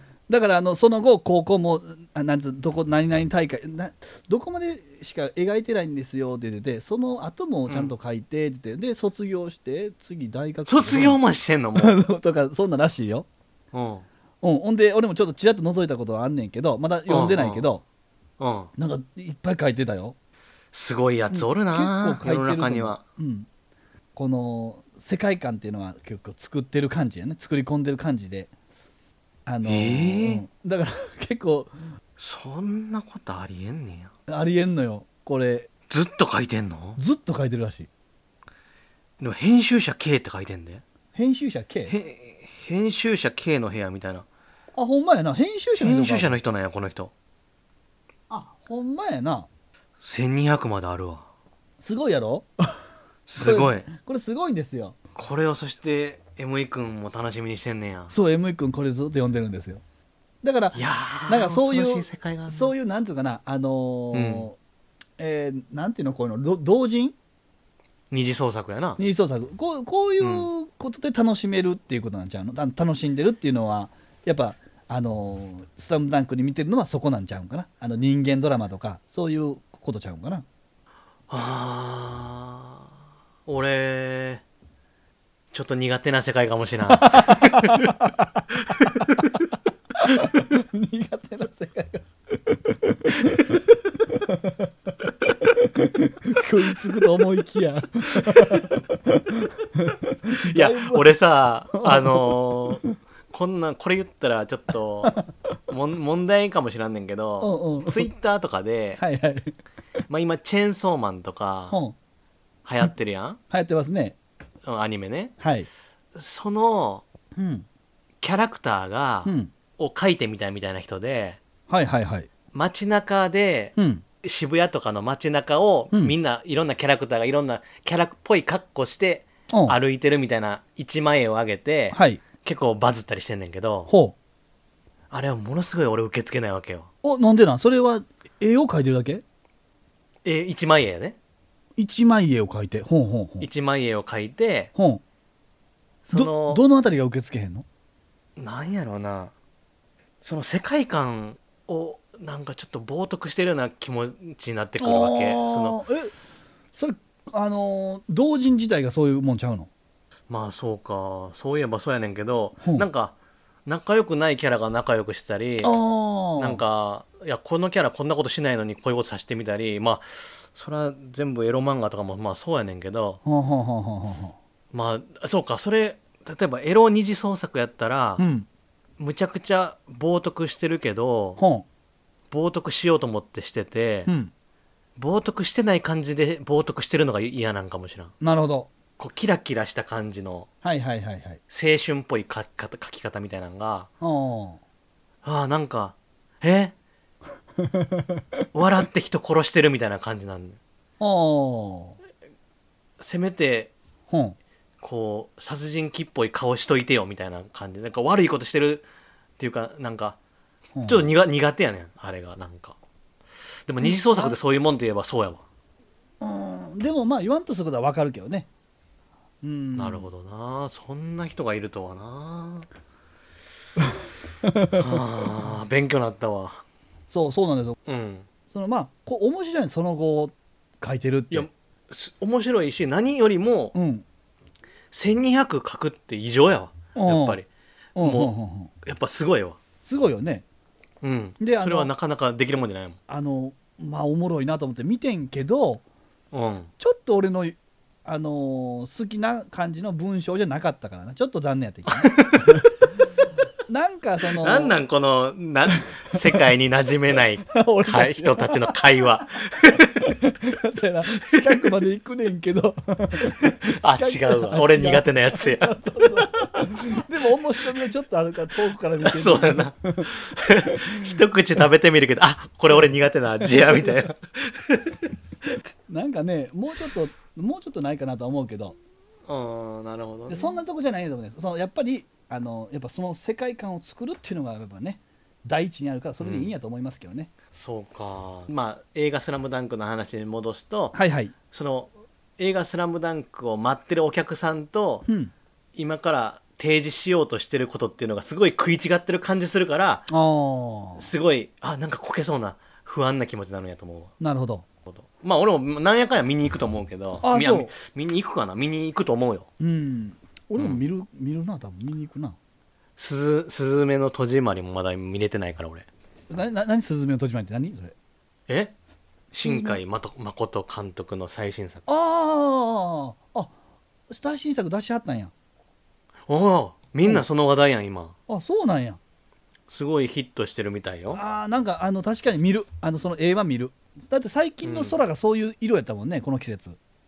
だからあのその後高校もあなんつうどこ何々大会などこまでしか描いてないんですよって出ててその後もちゃんと書いてって言って、で卒業して次大学卒業もしてんのもとかそんならしいよ、ううん、ほんで俺もちょっとちらっと覗いたことはあんねんけどまだ読んでないけど、うんうんなんかいっぱい書いてたよすごいやつおるな結構書いて世るとの思う中にはうん、この世界観っていうのは結構作ってる感じやね作り込んでる感じであの、えーうんだから 結構そんなことありえんねやありえんのよこれずっと書いてんのずっと書いてるらしいでも編集者 K って書いてんで編集者 K へ編集者 K の部屋みたいなあほんまやな編集者の編人集者かの人なんやこの人あほんまやな1200まであるわすごいやろすごいこれすごいんですよこれをそして ME 君も楽しみにしてんねやそう ME 君これずっと読んでるんですよだからいやーなんかそういう恐ろし世界があるなそういうなんていうかなあのーうんえーなんていうのこういうのど同人二次創作やな二次創作こうこういうことで楽しめるっていうことなんちゃうのた楽しんでるっていうのはやっぱあのースラムダンク」に見てるのはそこなんちゃうんかなあの人間ドラマとかそういうことちゃうんかなあー俺ちょっと苦手な世界かもしれな苦手な世界 が食いつくと思いきやいいや 俺さあのーこんなんこれ言ったらちょっともん問題かもしらんねん けうんどうんツイッターとかで、はいはい、まあ、今チェーンソーマンとうん、か流流行ってるやん行ってますねうんアニメねはいそのうん。キャラクターが、うん。を描いてみたいみたいな人ではいはいはい。街中でうん。渋谷とかの街中を、うんみんないろんなキャラクターがいろんなキャラっぽい格好してうん。歩いてるみたいな一枚絵を上げて、はい。結構バズったりしてんねんけどほう。あれはものすごい俺受け付けないわけよお、なんでなんそれは、絵を描いてるだけえ一枚絵やね一枚絵を描いて。ほうほうほう。一枚絵を描いてほう。そどの、どのあたりが受け付けへんのなんやろうなその世界観をなんかちょっと冒涜してるような気持ちになってくるわあけーそのえ、それ、あのー、同人自体がそういうもんちゃうのまあそうかそういえばそうやねんけど、ほうなんか仲良くないキャラが仲良くしてたりああ。なん。かいやこのキャラこんなことしないのにこういうことさせてみたりまあそれは全部エロ漫画とかもまあそうやねんけどはあ、はあはあはあはまあそうかそれ例えばエロ二次創作やったら、あ、うん。むちゃくちゃ冒涜してるけどほ冒涜しようと思ってしてて、う。うん。冒涜してない感じで冒涜してるのが嫌なんかもしらんなるほど。こうキラキラした感じのはいはいはいはい。青春っぽい書き方書き方みたいなのがあああなんかえ 笑って人殺してるみたいな感じなんだよあ。ああ。ほせめてう。こう殺人鬼っぽい顔しといてよみたいな感じなんか悪いことしてるっていうかなんかちょっちょっと苦苦手やねんあれがなんかでも二次創作でそういうもんといえばそうやわうんでもまあ言わんとすることはわかるけどね。うん、なるほどなそんな人がいるとはな はあ勉強になったわそうそうなんですようんそのまあこう面白いねその後を書いてるっていやす面白いし何よりもうん1200書くって異常やわやっぱりうんうんうんもううんうんやっぱすごいわすごいよねうんであのそれはなかなかできるもんじゃないあのまあおもろいなと思って見てんけどもんうんちょっと俺の、あのー好きな感じの文章じゃなかったからなちょっと残念やったけどね なんかそのなんなんこのな世界に馴染めない 俺かたいち人たちの会話 そうやな近くまで行くねんけど あ違うわ俺苦手なやつやでも面白みがちょっとあるから遠くから見てるそうやな 一口食べてみるけどあこれ俺苦手な味やみたいななんかねもうちょっともうちょっとないかなとは思うけどうんなるほど、でそんなとこじゃないと思うんですそのやっぱりあのやっぱその世界観を作るっていうのがやっぱね第一にあるからそれでいいんやと思いますけどね、そうかまあ映画「スラムダンクの話に戻すとはいはいその映画「スラムダンクを待ってるお客さんとうん今から提示しようとしてることっていうのがすごい食い違ってる感じするからああすごいあなんかこけそうな不安な気持ちになるんやと思うわなるほどまあ俺もなんやかんや見に行くと思うけどあみやそう見に行くかな見に行くと思うようん俺も見る、見るな多分見に行くなすずすずめの戸締まりもまだ見れてないから俺なな何「すずめの戸締まり」って何それえ新海誠誠監督の最新作あああ大新作出しはったんやおおみんなその話題やん今あそうなんやすごいヒットしてるみたいよあーなんかあの確かに見るあのその映画見るだって最近の空がそういう色やったもんね、この季節